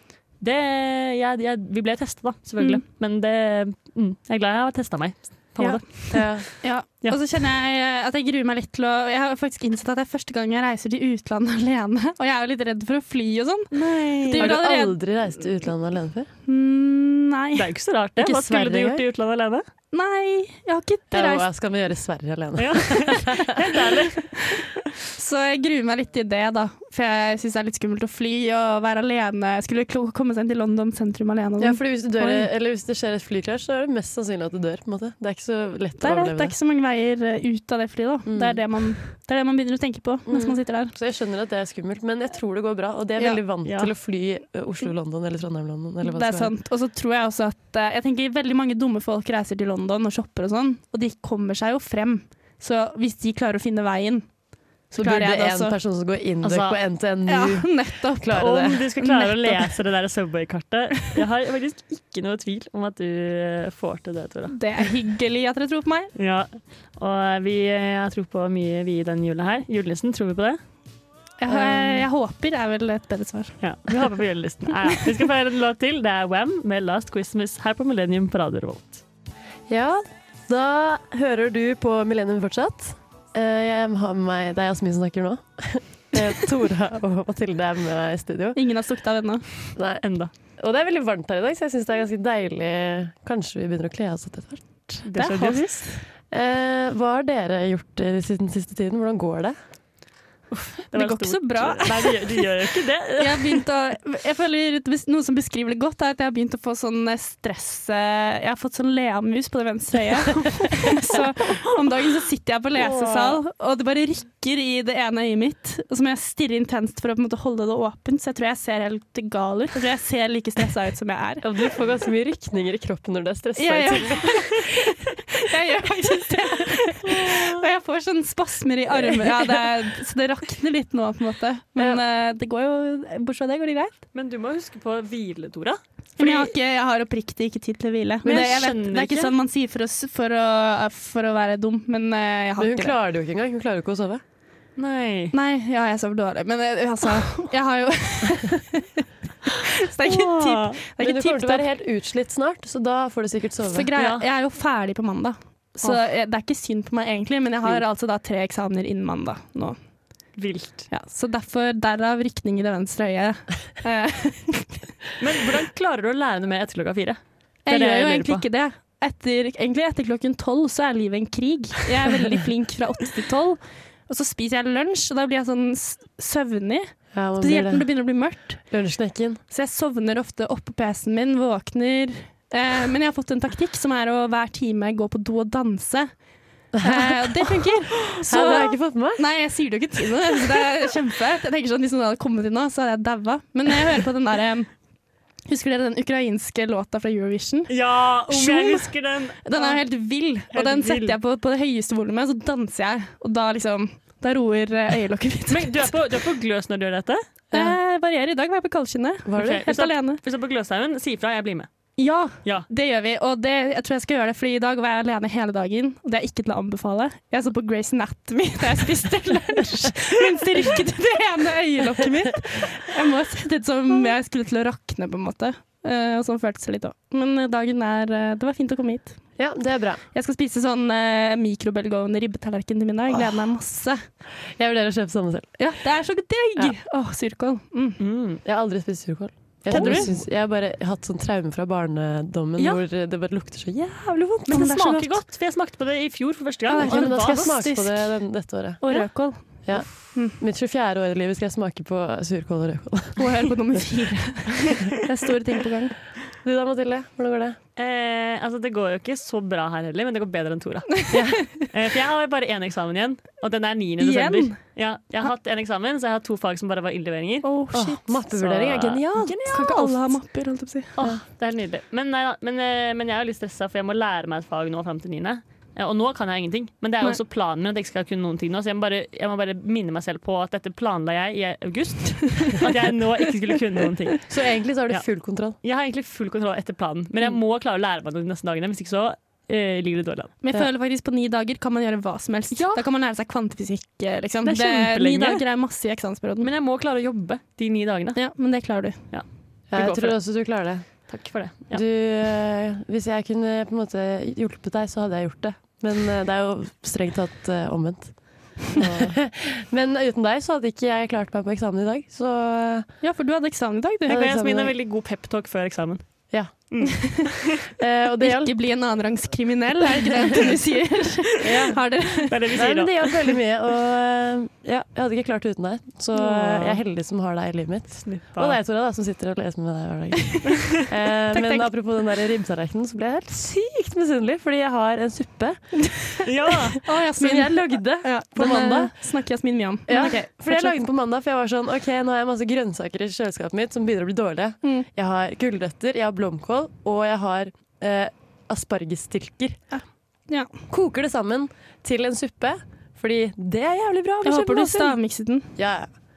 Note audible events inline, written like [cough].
Det, jeg, jeg, vi ble testa, da, selvfølgelig. Men det, mm, jeg er glad jeg har testa meg. på en Ja. måte. [laughs] Ja. Ja. Ja. Og så kjenner jeg eh, at jeg gruer meg litt til å Jeg har faktisk innsett at det er første gang jeg reiser til utlandet [laughs] alene. Og jeg er jo litt redd for å fly og sånn. Nei. Det- Har du allerede- aldri reist til utlandet alene før? Mm, nei. Det er jo ikke så rart, det. Ikke Hva skulle du Sverige gjort i utlandet alene? Nei, jeg har ikke Ja, reist. hva skal vi gjøre i Sverige alene? Ja. Helt ærlig. Så jeg gruer meg litt til det, da. For jeg syns det er litt skummelt å fly og være alene. Jeg skulle klo- komme seg inn til London sentrum alene. og Ja, sånn. fordi hvis, du dør, Oi. eller hvis det skjer et flykrasj, så er det mest sannsynlig at du dør. på en måte. Det er ikke så lett det, er, det. å overleve det er det. ikke så mange veier eh, ut av det flyet, da. Mm. Det, er det, man, det er det man begynner å tenke på mens Mm. man sitter der. Så jeg skjønner at det er skummelt, men jeg tror det går bra. Og det er Ja. veldig vant Ja. til å fly eh, Oslo-London eller Trondheim-London. eller hva Det er som sant. Og så tror jeg også at eh, Jeg tenker veldig mange dumme folk reiser til London og shopper og sånn, og de kommer seg jo frem. Så hvis de klarer å finne veien, Så klarer burde jeg det en også. person som går indøk Altså- på NTNU ja, [laughs] nettopp. klare det. Om du skal klare å Nettopp. lese det der Subway-kartet. Jeg har faktisk ikke noe tvil om at du eh, får til det, Tora. Det er hyggelig at dere tror på meg. Ja. Og vi eh, jeg tror på mye vi i den julen her. Julenissen, tror vi på det? Jeg, Um. jeg håper er vel et bedre svar. Ja, Vi håper på julenissen. Ja, ja. Vi skal få høre en låt til. Det er Wam med 'Last Christmas' her på Millennium på Radio Revolt. Ja, da hører du på Millennium fortsatt. Eh, Jeg har med meg, det er Jasmin som snakker nå. [laughs] Eh, Tora og Mathilde er med meg i studio. Ingen har stukket av ennå. Nei. Enda. Og det er veldig varmt her i dag, så jeg syns det er ganske deilig. Kanskje vi begynner å kle av oss etter hvert. Det er skjedde jo hot. sist. Eh, hva har dere gjort eh, den siste tiden? Hvordan går det? var Det går ikke stort. så bra. Nei, det gjør, det gjør jo ikke det. Jeg har begynt å Jeg føler Noe som beskriver det godt, er at jeg har begynt å få sånn stress eh, Jeg har fått sånn leamus på det venstre [laughs] øyet. Så om dagen så sitter jeg på lesesal, og det bare rykker i det ene øyet mitt. Og så må jeg stirre intenst for å på en måte holde det åpent, så jeg tror jeg ser helt gal ut. Jeg tror jeg ser like stressa ut som jeg er. du får ganske mye rykninger i kroppen når du er stressa. Ja, ja. [laughs] Jeg gjør faktisk det. Og jeg får sånn spasmer i armen, ja, det er, så det rakner litt nå, på en måte. Men eh, det går jo Bortsett fra det, går det greit. Men du må huske på å hvile, Tora. Men jeg har, ikke, jeg har oppriktig ikke tid til å hvile. Men det, jeg vet, skjønner det er ikke ikke. sånn man sier for, oss, for, å, for å være dum, men eh, jeg har Men hun ikke det. klarer det jo ikke engang. Hun klarer jo ikke å sove. Nei. Nei, ja, jeg sover dårlig, men eh, altså Jeg har jo [laughs] Så det er ikke tipp det er Men ikke du kommer til å tipp-topp. være helt utslitt snart, så da får du sikkert For sove. greia, Ja. jeg er jo ferdig på mandag, så Åh. eh, det er ikke synd på meg egentlig, men jeg har Mm. altså da tre eksamener innen mandag nå. Vilt. Ja, så derfor derav rykning i det venstre [laughs] øyet. Eh, Men hvordan klarer du å lære noe mer etter klokka fire? Jeg Det er det gjør jeg jo lurer egentlig på. ikke det. Etter, egentlig etter klokken tolv så er livet en krig. Jeg [laughs] er veldig flink fra åtte til tolv. Og så spiser jeg lunsj, og da blir jeg sånn s- søvnig. Ja, man blir Spesielt når det det. begynner å bli mørkt. Lunsjknekken. Så jeg sovner ofte oppå PC-en min, våkner. Eh, men jeg har fått en taktikk som er å hver time gå på do og danse. Eh, og det [laughs] funker. Hæ, Så det har jeg ikke fått med meg. Nei, jeg sier det jo ikke til noen. så Det er kjempe. Jeg tenker sånn, Hvis noen hadde kommet inn nå, så hadde jeg daua. Men jeg hører på den derre Husker dere den ukrainske låta fra Eurovision? Ja, om jeg husker den! Den er jo helt vill, og Helt den vill. setter jeg på på det høyeste volumet, så danser jeg. Og da liksom Da roer eh, øyelokket mitt. Men du er, på, du er på gløs når du gjør dette? [laughs] Det varierer. I dag var jeg på kaldskinnet. Var det? Ok. Helt Så- alene. Hvis du er på Gløshaugen, si ifra, jeg blir med. Ja, Ja. det gjør vi. Og det, jeg tror jeg skal gjøre det, Fordi i dag var jeg alene hele dagen. Og det er ikke til å anbefale. Jeg så på Grace Anatomy da jeg spiste [laughs] lunsj mens det rykket i det ene øyelokket mitt. Jeg må se det ut som jeg skulle til å rakne, på en måte. Eh, og sånn føltes det litt òg. Men eh, dagen er eh, Det var fint å komme hit. Ja, det er bra. Jeg skal spise sånn eh, mikrobølgeovn ribbetallerken til middag. Jeg gleder meg masse. Jeg vurderer å kjøpe samme selv. Ja, det er så digg! Ja. Åh, surkål. Mm. Mm. Jeg har aldri spist surkål. Jeg, Hadde du? synes- jeg har bare hatt sånn traume fra barnedommen Ja. hvor det bare lukter så jævlig vondt. Men Men det, det er så smaker godt. godt. for jeg smakte på det i fjor for første gang. Ja, det er og Ja, men det da skal jeg var- smake på det den, dette året. Og rødkål. Mitt 24. år i livet skal jeg smake på surkål og rødkål. [laughs] Og hør på nummer fire. [laughs] Det er store ting på gang. Du da, Mathilde? Hvordan går det? Eh, altså, det går jo ikke så bra her heller, men det går bedre enn [laughs] Tora. Eh, for jeg har bare én eksamen igjen, og den er 9. Igjen? desember. Ja, jeg har hatt én eksamen, så jeg har hatt to fag som bare var innleveringer. Oh, shit. Åh, mappevurdering er Så- genialt! Kan ikke alle ha mapper, holdt jeg på å si. Åh, det er helt nydelig. Men, nei, da, men, eh, men jeg er jo litt stressa, for jeg må lære meg et fag nå fram til niende. Eh, Og nå kan jeg ingenting, men det er jo Nei. også planen min. at jeg ikke skal kunne noen ting nå Så jeg må, bare, jeg må bare minne meg selv på at dette planla jeg i [laughs] august. At jeg nå ikke skulle kunne noen ting. Så egentlig så har du Ja. full kontroll. Jeg har egentlig full kontroll etter planen, men Mm. jeg må klare å lære meg noe de neste dagene. Hvis ikke så eh, ligger det dårlig an. Men jeg Ja. føler faktisk på ni dager kan man gjøre hva som helst. Ja. Da kan man lære seg kvantefysikk. eh, Liksom. Det er kjempelenge. Ni dager er masse i eksamensperioden. Men jeg må klare å jobbe de ni dagene. Ja, men det klarer du. Ja, går jeg for tror det. også du klarer det. Takk for det. Ja. Du, eh, hvis jeg kunne på en måte hjulpet deg, så hadde jeg gjort det. Men eh, det er jo strengt tatt eh, omvendt. Og- [laughs] Men uten deg så hadde ikke jeg klart meg på eksamen i dag. Så Ja, for du hadde eksamen i dag, du. Ja, Jeg det og er Jasmin sant, har det. veldig god peptalk før [laughs] eksamen. eh, Og det hjalp. Ikke bli en annenrangs kriminell, er det ikke det du sier? [laughs] Har dere? Det er det vi Nei, sier men da. det hjalp veldig mye. Og eh, ja, jeg hadde ikke klart det uten deg. Så eh, jeg er heldig som har deg i livet mitt. Snuppa. Og deg, Tora, da, som sitter og leser med deg hver dag. Eh, Takk, men takk. apropos den der ribbetallerkenen, så ble jeg helt sykt misunnelig, fordi jeg har en suppe Ja, Å, som Jasmin. jeg lagde Ja, på den, eh, mandag. Snakker Jasmin mye om. Ja, Men ok, fordi jeg fortsett. lagde den på mandag, for jeg var sånn OK, nå har jeg masse grønnsaker i kjøleskapet mitt som begynner å bli dårlige. Mm. Jeg har gulrøtter, jeg har blomkål, og jeg har eh, aspargesstilker. Ja. Koker det sammen til en suppe, fordi det er jævlig bra. Jeg håper du kjempemisunnelig. stavmikset den. Ja, ja.